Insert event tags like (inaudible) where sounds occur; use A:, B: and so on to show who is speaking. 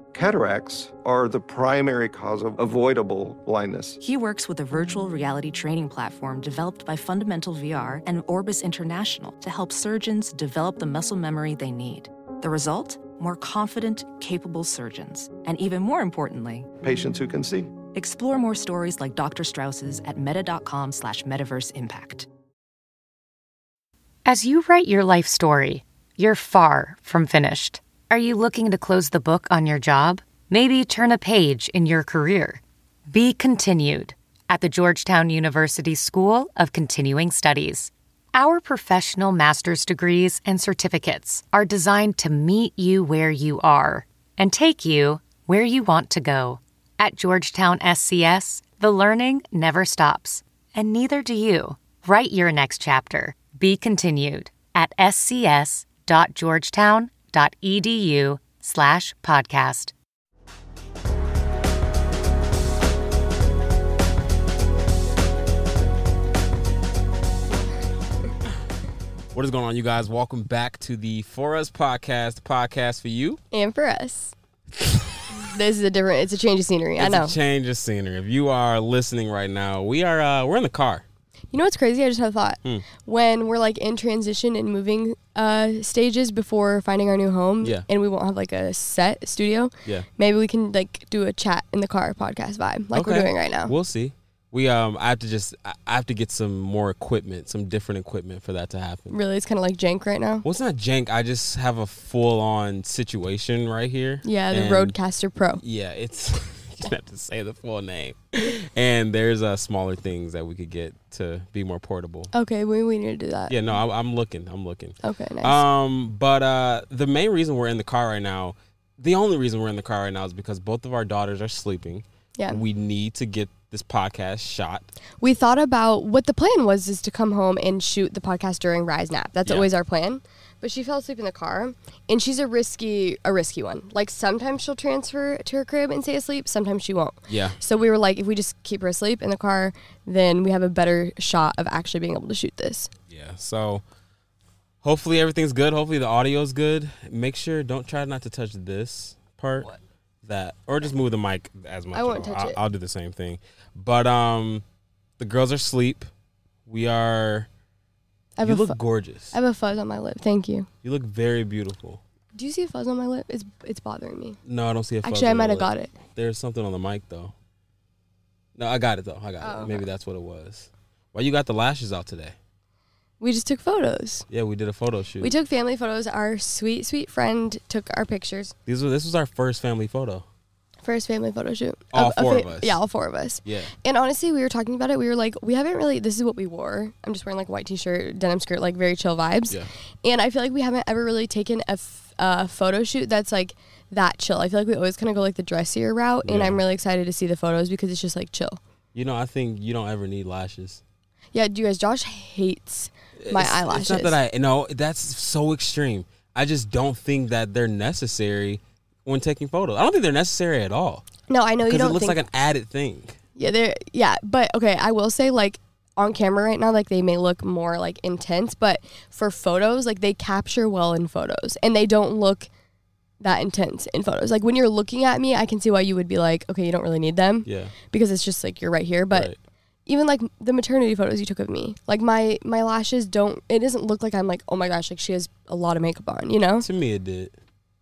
A: Cataracts are the primary cause of avoidable blindness.
B: He works with a virtual reality training platform developed by Fundamental VR and Orbis International to help surgeons develop the muscle memory they need. The result? More confident, capable surgeons. And even more importantly,
A: Patients who can see.
B: explore more stories like Dr. Strauss's at meta.com slash metaverse impact.
C: As you write your life story, you're far from finished. Are you looking to close the book on your job? Maybe turn a page in your career? Be continued at the Georgetown University School of Continuing Studies. Our professional master's degrees and certificates are designed to meet you where you are and take you where you want to go. At Georgetown SCS, the learning never stops, and neither do you. Write your next chapter. Be continued at scs.georgetown.edu E slash podcast.
D: What is going on, you guys? Welcome back to the For Us podcast, the podcast for you.
E: and for us. this is a different. It's a change of scenery. I
D: It's
E: know.
D: a change of scenery. If you are listening right now, we are uh, we're in the car.
E: you know what's crazy? I just had a thought.
D: Hmm.
E: When we're like in transition and moving uh, stages before finding our new home,
D: Yeah.
E: and we won't have like a set studio,
D: Yeah.
E: maybe we can like do a chat in the car podcast vibe, like we're
D: Okay.
E: doing right now.
D: We'll see. We um, I have to just I I have to get some more equipment, some different equipment for that to happen.
E: really, it's kind of like jank right now.
D: Well, it's not jank. I just have a full on situation right here.
E: Yeah, the
D: And-
E: Roadcaster Pro.
D: Yeah, it's (laughs) you have to say the full name. And there's uh, smaller things that we could get to be more portable.
E: Okay, we, we need to do that.
D: Yeah, no, I, I'm looking. I'm looking.
E: Okay, nice.
D: Um, but uh, the main reason we're in the car right now, the only reason we're in the car right now is because both of our daughters are sleeping.
E: yeah.
D: We need to get this podcast shot.
E: we thought about what the plan was is to come home and shoot the podcast during rise nap that's
D: Yeah.
E: always our plan but she fell asleep in the car and she's a risky a risky one like sometimes she'll transfer to her crib and stay asleep sometimes she won't
D: Yeah.
E: so we were like if we just keep her asleep in the car then we have a better shot of actually being able to shoot this
D: Yeah. So hopefully everything's good. Hopefully the audio's good. Make sure don't try not to touch this part. That or just move the mic as much.
E: I won't
D: as-
E: touch
D: I'll,
E: it.
D: I'll do the same thing. But um, the girls are asleep. We are.
E: i have,
D: you
E: a,
D: look
E: fu-
D: gorgeous.
E: I have a fuzz on my lip thank you
D: you look very beautiful.
E: do you see a fuzz on my lip it's it's bothering me
D: No, I don't see a. fuzz
E: actually i
D: on your
E: might have
D: lip.
E: got it
D: There's something on the mic though. No, I got it though. I got
E: Oh,
D: it.
E: okay.
D: Maybe that's what it was. Why you got the lashes out today?
E: we just took photos
D: Yeah, we did a photo shoot.
E: we took family photos our sweet sweet friend took our pictures
D: These were this was our first family photo.
E: first family photo shoot.
D: All four
E: fa-
D: of us.
E: Yeah, all four of us.
D: Yeah.
E: And honestly, we were talking about it. We were like, we haven't really. This is what we wore. I'm just wearing like a white t-shirt, denim skirt, like very chill vibes.
D: Yeah.
E: And I feel like we haven't ever really taken a f- uh, photo shoot that's like that chill. I feel like we always kind of go like the dressier route. And
D: Yeah.
E: I'm really excited to see the photos because it's just like chill.
D: You know, I think you don't ever need lashes.
E: Yeah, do you guys? Josh hates my
D: It's-
E: eyelashes.
D: It's not that I no, that's so extreme. I just don't think that they're necessary when taking photos. I don't think they're necessary at all.
E: no, I know you
D: Because it
E: don't
D: looks
E: think
D: like an added thing.
E: Yeah, they're yeah, but okay, I will say like on camera right now, like they may look more like intense, but for photos, like they capture well in photos and they don't look that intense in photos. Like when you're looking at me, I can see why you would be like, okay, you don't really need them
D: Yeah.
E: because it's just like you're right here. But
D: right.
E: even like the maternity photos you took of me, like my my lashes don't. It doesn't look like I'm like, oh my gosh, like she has a lot of makeup on, you know?
D: To me, it did.